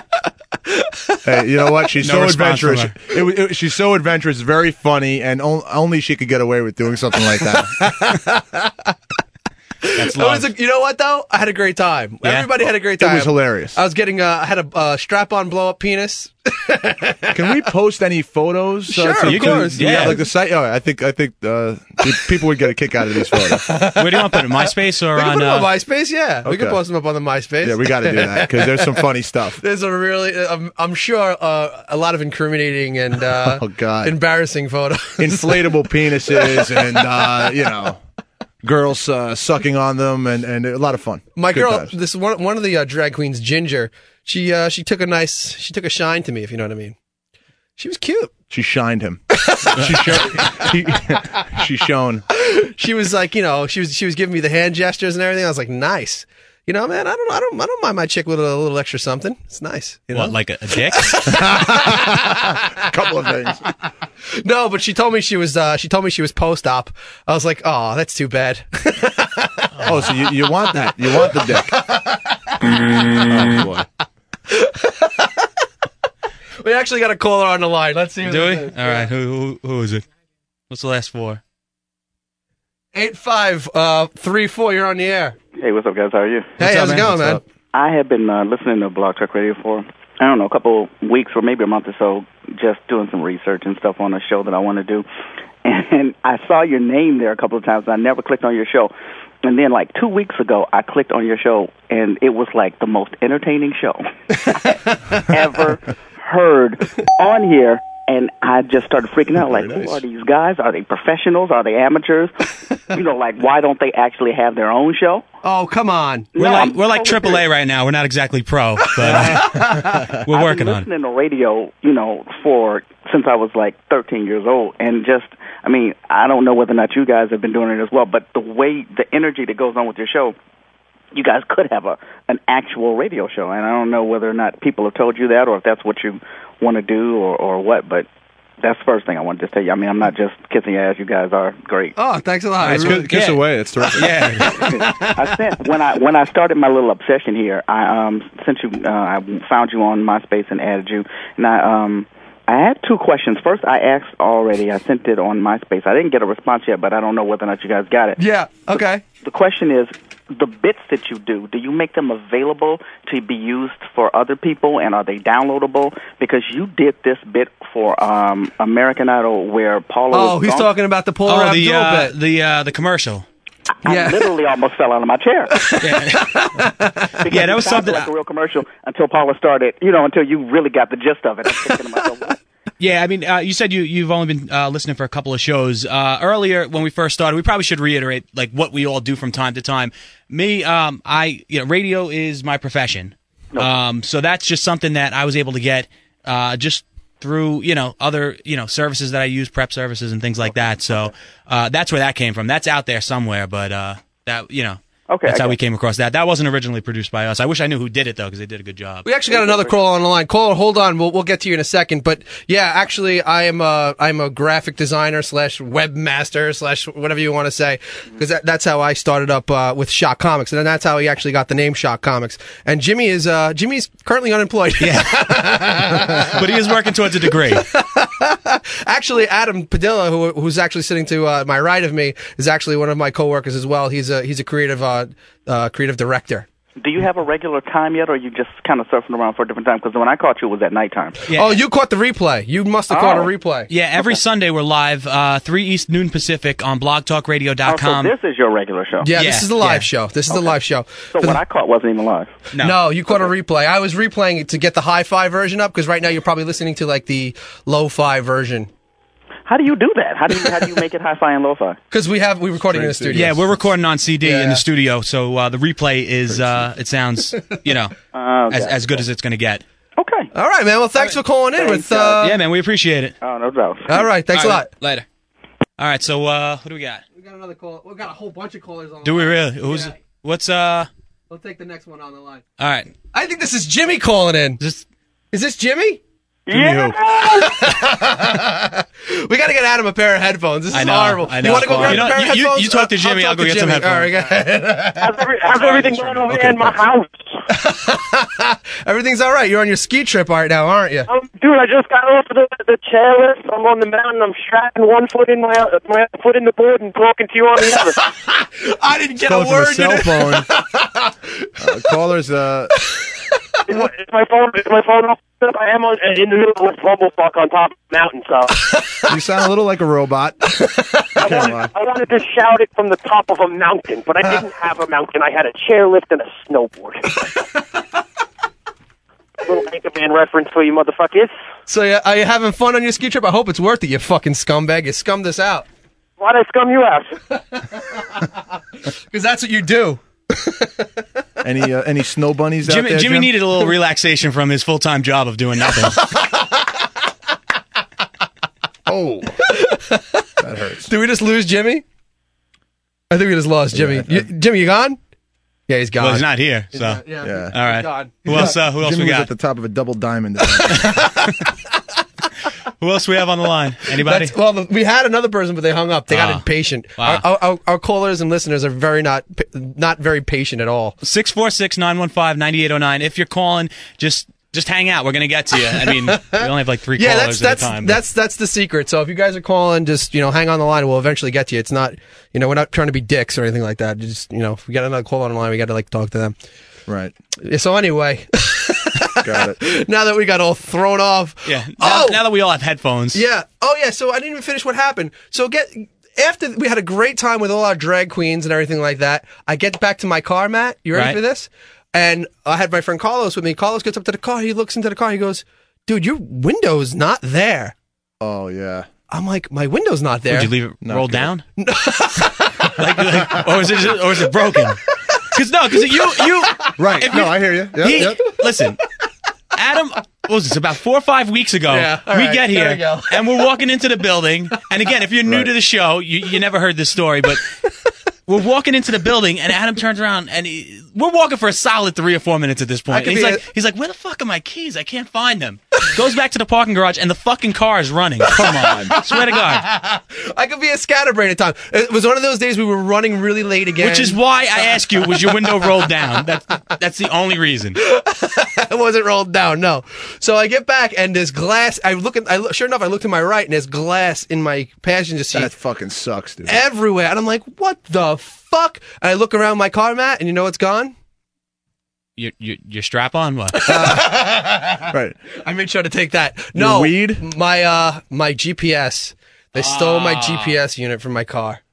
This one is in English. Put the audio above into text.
Hey, you know what? She's No so response from adventurous. It, wa- it, she's so adventurous, very funny, and on, only she could get away with doing something like that. That's Oh, It love. was a, you know what though? I had a great time. Yeah? Everybody had a great It time. was hilarious. I was getting uh, I had a uh, strap on blow up penis. Can we post any photos? uh, Sure, to- of to- course, Yeah, yeah. like the site. Oh, I think I think uh, pe- people would get a kick out of these photos. Where do you want to put it? MySpace or We can on? put Uh, them on MySpace, yeah. We can Okay. post them up on the MySpace. Yeah, we got to do that because there's some funny stuff. There's a really, I'm, I'm sure, uh, a lot of incriminating and uh, Oh, God. embarrassing photos. Inflatable penises and uh, you know, girls uh, sucking on them and and a lot of fun. My Good girl, times. this one one of the uh, drag queens, Ginger. She uh, she took a nice, she took a shine to me, if you know what I mean. She was cute. she shined him. she shone. She, she shone. She was like, you know, she was she was giving me the hand gestures and everything. I was like, nice. you know, man, I don't, I don't, I don't mind my chick with a little extra something. It's nice. You know? What, like a, a dick? A couple of things. No, but she told me she was. Uh, she told me she was post-op. I was like, oh, that's too bad. Oh, so you, you want that? You want the dick? Mm. oh, boy. we actually got a caller on the line. Let's see. who Do we? this All is. right. Who, who, who is it? What's the last four? Eight five uh, three four. You're on the air. Hey, what's up, guys? How are you? hey, up, how's it man? going, What's man? up? I have been uh, listening to Block Talk Radio for I don't know a couple weeks or maybe a month or so, just doing some research and stuff on a show that I want to do. And I saw your name there a couple of times. And I never clicked on your show, and then like two weeks ago, I clicked on your show, and it was like the most entertaining show I ever heard on here. And I just started freaking out. Like, who are these guys? Are they professionals? Are they amateurs? you know, like why don't they actually have their own show? Oh, come on. We're No, like I'm we're like totally serious. AAA right now. We're not exactly pro, but uh, we're working I've on been it. listening to radio, you know, for since I was like 13 years old, and just, I mean, I don't know whether or not you guys have been doing it as well, but the way, the energy that goes on with your show, you guys could have a an actual radio show, and I don't know whether or not people have told you that, or if that's what you want to do, or or what, but. That's the first thing I wanted to tell you. I mean, I'm not just kissing your ass. You guys are great. Oh, thanks a lot. I It's really- good. Kiss Yeah. away. It's terrific. Yeah. I sent when I when I started my little obsession here. I um sent you. Uh, I found you on MySpace and added you. And I um I had two questions. First, I asked already. I sent it on MySpace. I didn't get a response yet, but I don't know whether or not you guys got it. yeah. Okay. The question is, the bits that you do, do you make them available to be used for other people, and are they downloadable? Because you did this bit for um American Idol where Paula. Oh, was he's gone. talking about the Paula Oh, Abdul the uh, bit. the uh, the commercial. I yeah. literally almost fell out of my chair. Because Yeah, that it was sounded something- like a real commercial until Paula started. You know, until you really got the gist of it. I'm thinking to myself, what? Yeah, I mean, uh, you said you you've only been uh, listening for a couple of shows uh, earlier when we first started. We probably should reiterate like what we all do from time to time. Me, um, I you know, radio is my profession, um, so that's just something that I was able to get uh, just through you know other you know services that I use, prep services and things like that. So uh, that's where that came from. That's out there somewhere, but uh, that you know. Okay, That's I how we get came across that. That wasn't originally produced by us. I wish I knew who did it though, because they did a good job. We actually got another caller on the line. Caller, hold on. We'll, we'll get to you in a second. But yeah, actually, I am a I'm a graphic designer slash webmaster slash whatever you want to say because that, that's how I started up uh, with Shock Comics, and then that's how he actually got the name Shock Comics. And Jimmy is uh, Jimmy's currently unemployed. Yeah. but he is working towards a degree. actually, Adam Padilla, who, who's actually sitting to uh, my right of me, is actually one of my coworkers as well. He's a he's a creative uh, uh, creative director. do you have a regular time yet, or are you just kind of surfing around for a different time? Because when I caught you, it was at nighttime. Yeah. Oh, you caught the replay. You must have caught a Oh. replay. Yeah, every Sunday we're live, uh, 3 East, noon Pacific on Oh, so blogtalkradio.com. this is your regular show. Yeah, Yeah, this is the live yeah. show. This is the live show. So what I caught wasn't even live. No. No. you caught a replay. I was replaying it to get the hi-fi version up because right now you're probably listening to like the lo-fi version How do you do that? How do you how do you make it hi-fi and lo-fi? because we have we recording in the studio. yeah, we're recording on CD in Yeah. the studio, so uh, the replay is, uh, it sounds, you know, Oh, as, as good as it's going to get. Okay. All right, man. Well, thanks for calling in Thanks, with. Uh, yeah, man, we appreciate it. Oh no doubt. All right, thanks a lot. Later. All right, so uh, who do we got? We got another call. We got a whole bunch of callers on. Do we really? Who's, Yeah. what's, uh, We'll take the next one on the line. all right. I think this is Jimmy calling in. Just, Is this Jimmy? Yeah. We got to get Adam a pair of headphones. This is I know, horrible. I know. You want to go grab You know, a pair of you- you- headphones? you talk to Uh, Jimmy, I'll talk go to get some Jimmy. headphones. All right, go ahead. How's, every, how's everything going over there in my house? Everything's all right. You're on your ski trip right now, aren't you? Um, dude, I just got off the, the chairlift. I'm on the mountain. I'm strapping one foot in my my other foot in the board and talking to you on the other. I didn't get Calling a from a word in. cell phone. uh, callers, uh, is, my, is my phone is my phone off? I am on, uh, in the middle of a bumblefuck on top of the mountain, so you sound a little like a robot. I wanted, I wanted to shout it from the top of a mountain, but I Uh. didn't have a mountain. I had a chairlift and a snowboard. Little Anchorman reference for you, motherfuckers. So yeah, are you having fun on your ski trip? I hope it's worth it. You fucking scumbag. You scummed us out Why'd I scum you out? because that's what you do. Any uh, any snow bunnies out Jimmy, there? Jimmy Jim? needed a little relaxation from his full time job of doing nothing. Oh, that hurts. Did we just lose Jimmy? I think we just lost Jimmy. You- Jimmy, you gone? Yeah, he's gone. Well, he's not here, so. Yeah. Yeah. All right. God. Who else? Uh, who else Jimmy we was got? at the top of a double diamond. who else we have on the line? Anybody? That's, well, the, we had another person, but they hung up. They Ah. got impatient. Wow. Our, our, our callers and listeners are very not pa- not very patient at all. Six four six nine one five ninety eight zero nine. If you're calling, just just hang out. We're gonna get to you. I mean, we only have like three Yeah, callers that's at a that's time. but- that's that's the secret. So if you guys are calling, just you know, hang on the line. We'll eventually get to you. It's not you know we're not trying to be dicks or anything like that. Just you know, if we got another call on the line, we got to like talk to them. right. Yeah, So anyway, Got it. now that we got all thrown off, yeah. Now, Oh, now that we all have headphones, Yeah. Oh yeah. So I didn't even finish what happened. So get after we had a great time with all our drag queens and everything like that. I get back to my car, Matt. You ready Right. for this? And I had my friend Carlos with me. Carlos gets up to the car. He looks into the car. He goes, "Dude, your window's not there." Oh yeah. I'm like, "My window's not there." Did you leave it rolled down? like, like, or is it just, or is it broken? Because no, because you you Right. If no, you- I hear you. Yep, he, yep. listen. Adam what was this about four or five weeks ago? Yeah, all we right, get there here we go. and we're walking into the building. And again, if you're new Right. to the show, you, you never heard this story, but we're walking into the building and Adam turns around and he, we're walking for a solid three or four minutes at this point. could And he's be like, a- he's like, where the fuck are my keys? I can't find them. Goes back to the parking garage and the fucking car is running. Come on, swear to God. I could be a scatterbrain at times. It was one of those days we were running really late again, Which is why I ask you, was your window rolled down? That's that's the only reason. it wasn't rolled down. No. So I get back and there's glass. I look at. I look, sure enough, I look to my right and there's glass in my passenger seat. That fucking sucks, dude. everywhere. And I'm like, what the fuck? And I look around my car, Matt, and you know what's gone? Your your, your strap on what? Right. I made sure to take that. No weed? My uh my GPS. They stole my GPS unit from my car.